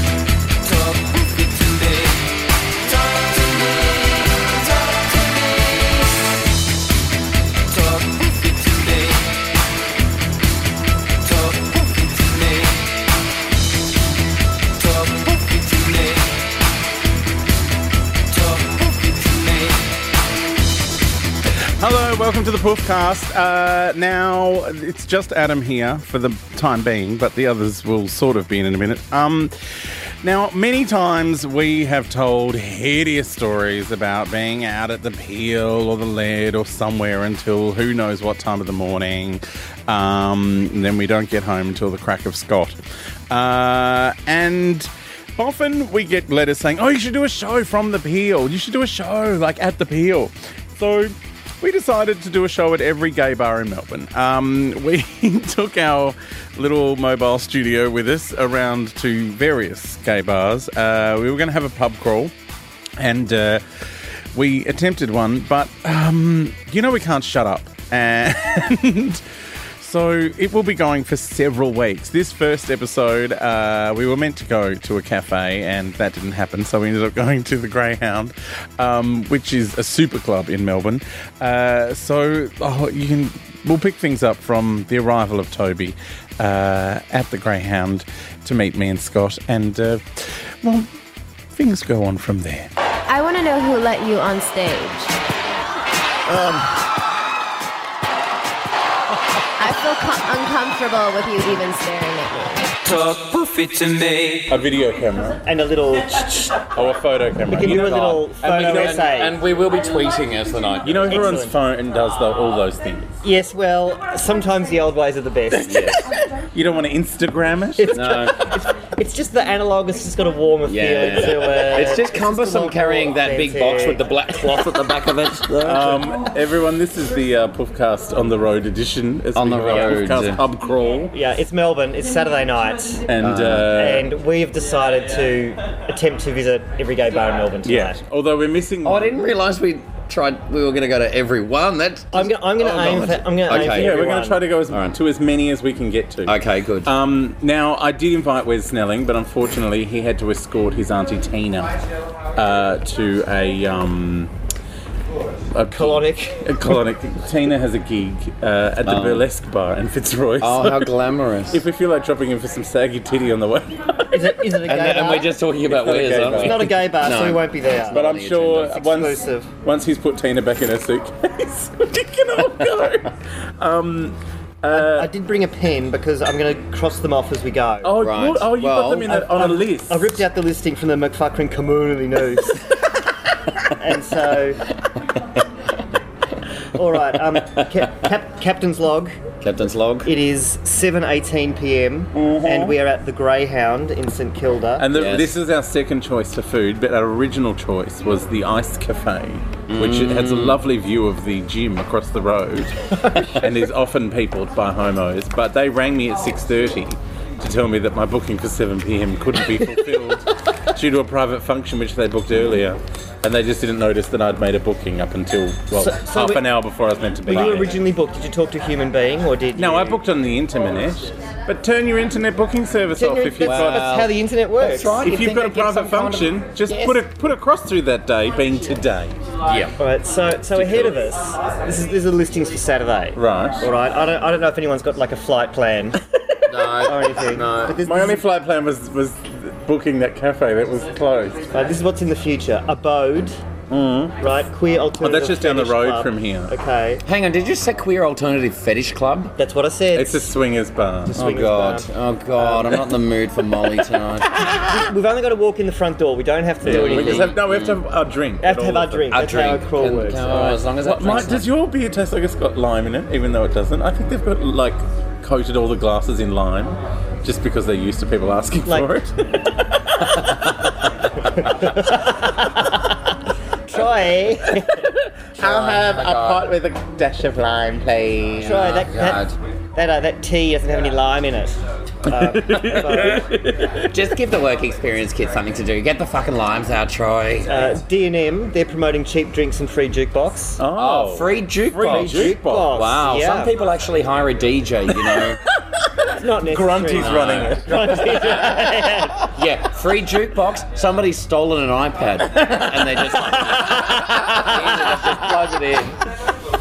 talk to me, talk to me, talk to me, talk to me, talk to me, talk to me. Hello, welcome to the Poofcast. Uh, now it's just Adam here for the time being, but the others will sort of be in in a minute. Um, now, many times we have told hideous stories about being out at the peel or the lead or somewhere until who knows what time of the morning. Um, and then we don't get home until the crack of Scott. Uh, and Often we get letters saying, "Oh, you should do a show from the Peel. You should do a show like at the Peel." So we decided to do a show at every gay bar in Melbourne. Um, we took our little mobile studio with us around to various gay bars. Uh, we were going to have a pub crawl, and uh, we attempted one, but um, you know we can't shut up and. So it will be going for several weeks. This first episode, uh, we were meant to go to a cafe, and that didn't happen. So we ended up going to the Greyhound, um, which is a super club in Melbourne. Uh, so oh, you can we'll pick things up from the arrival of Toby uh, at the Greyhound to meet me and Scott, and uh, well, things go on from there. I want to know who let you on stage. I feel co- uncomfortable with you even staring at me. Talk poofy to me. A video camera and a little. or a photo camera. give you a little photo And- essay. and we will be tweeting as the night. You know, everyone's phone does the, all those things. yes, well, sometimes the old ways are the best. You don't want to Instagram it? It's, it's just the analog. It's just got a warmer feel. Yeah. To, uh, it's just a cumbersome lot carrying more that big box authentic. with the black cloth at the back of it. Um, everyone, this is the uh, Puffcast on the Road edition. It's On the road. Puffcast pub crawl. yeah, it's Melbourne. It's Saturday night, And, uh, and we have decided to attempt to visit every gay bar in Melbourne yeah. tonight. Although we're missing. oh, I didn't realise we tried. We were going to go to every one. That I'm gonna- I'm gonna aim for- I'm gonna aim Oh, okay. Yeah, for we're going to Everyone. try to go as, right. to as many as we can get to. Okay, good. Um, now, I did invite Wes Snelling, but unfortunately, he had to escort his auntie Tina uh, to a. Um, a Colonic. A colonic. Tina has a gig uh, at the burlesque bar in Fitzroy. oh, so how glamorous! If we feel like dropping in for some saggy titty on the way. Is it, is it a gay and, bar? and we're just talking about It's not a wares, gay bar. aren't we? It's not a gay bar, so No. uh, we won't be there. But I'm the sure agenda. It's once, exclusive. once he's put Tina back in her suitcase, we can all go. um, I did bring a pen because I'm going to cross them off as we go. oh, Right. what- oh, you got Well, them in a, on a list. I ripped out the listing from the McFuckering Community News. and so. All right, um, ca- cap- Captain's Log. Captain's log. It is 7:18 p.m. and we are at the Greyhound in St Kilda. and the, Yes. this is our second choice for food, but our original choice was the Ice Cafe, which it has a lovely view of the gym across the road, and is often peopled by homos. But they rang me at six thirty to tell me that my booking for seven pm couldn't be fulfilled due to a private function which they booked earlier. And they just didn't notice that I'd made a booking up until well So- so half we- an hour before I was meant to be. were you there. originally booked? Did you talk to a human being, or did No, you... I booked on the internet. But turn your internet booking service Didn't off you- if you've that's, got. that's how the internet works. That's right. If You'd you've think got a they'd get private some kind of- function, just Yes. put a put a cross through that day being today. Yeah. All right, so so ahead of us, this is these are the listings for Saturday. Right. All right. I don't I don't know if anyone's got like a flight plan or No. anything. No. this, My only flight plan was was booking that cafe that was closed. Right, this is what's in the future. Abode. Right, queer alternative. Mm. Oh, that's just down the fetish road club. from here. Okay, Hang on. Did you say queer alternative fetish club? that's what I said. It's a swingers bar. Oh Swingers god. bar. Oh god. I'm not in the mood for Molly tonight. Ah, We've only got to walk in the front door. We don't have to do We anything. just have, no, we have to have our drink. we have to at have all our of them. drink. I that's how drink. our crawl and- works. oh, all right. As long as that What, Mike, drink's does your beer taste like it's got lime in it, even though it doesn't? I think they've got like coated all the glasses in lime, just because they're used to people asking Like- for it. Troy, Oh, I'll have a pot with a dash of lime, please. Troy, that Oh, God. that, that, uh, that tea doesn't have any lime in it. Just give the work experience kids something to do. Get the fucking limes out, Troy. Uh, D&M, they're promoting cheap drinks and free jukebox. Oh, free jukebox. Free jukebox. Wow, yeah. some people actually hire a DJ, you know. It's not necessary. Grunty's running it. yeah, free jukebox. Somebody's stolen an iPad, and they just, just plug it in.